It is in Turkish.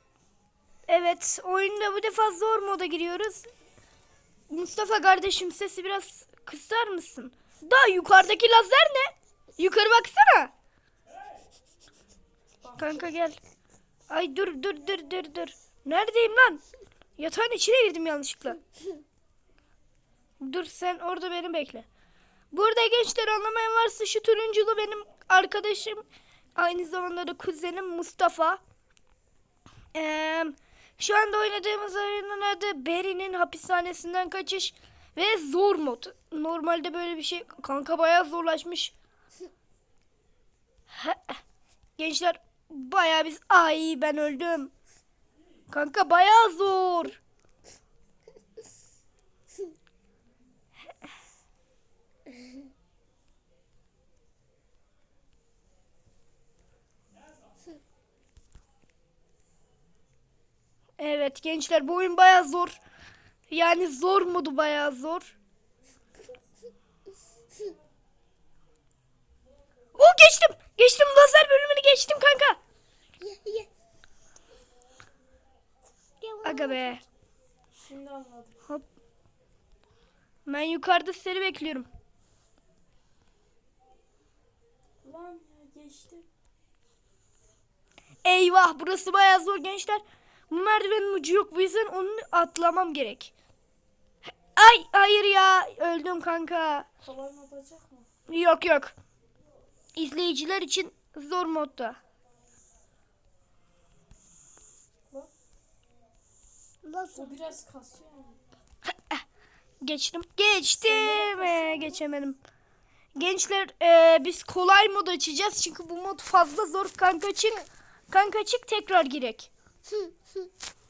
Evet oyunda bu defa zor moda giriyoruz. Mustafa kardeşim sesi biraz kısar mısın? Daha yukarıdaki lazer ne? Yukarı baksana. Kanka gel. Ay dur dur dur dur dur. Neredeyim lan? Yatağın içine girdim yanlışlıkla. Dur sen orada beni bekle. Burada gençler anlamayan varsa şu turunculu benim arkadaşım. Aynı zamanda da kuzenim Mustafa. Ee, şu anda oynadığımız oyunun adı Barry'nin hapishanesinden kaçış ve zor mod. Normalde böyle bir şey kanka bayağı zorlaşmış. Gençler bayağı biz ay ben öldüm. Kanka bayağı zor. Evet gençler bu oyun bayağı zor. Yani zor modu bayağı zor. O geçtim. Geçtim lazer bölümünü geçtim kanka. Aga be. Şimdi anladım. Hop. Ben yukarıda seni bekliyorum. Lan geçtim. Eyvah burası bayağı zor gençler. Bu merdivenin ucu yok bu yüzden onu atlamam gerek. Ay hayır ya öldüm kanka. Kolay mı olacak mı? Yok yok. İzleyiciler için zor modda. Nasıl? o biraz kasıyor. Geçtim. Geçtim. Ee, geçemedim. Gençler ee, biz kolay mod açacağız çünkü bu mod fazla zor. Kanka çık. Kanka çık tekrar girek.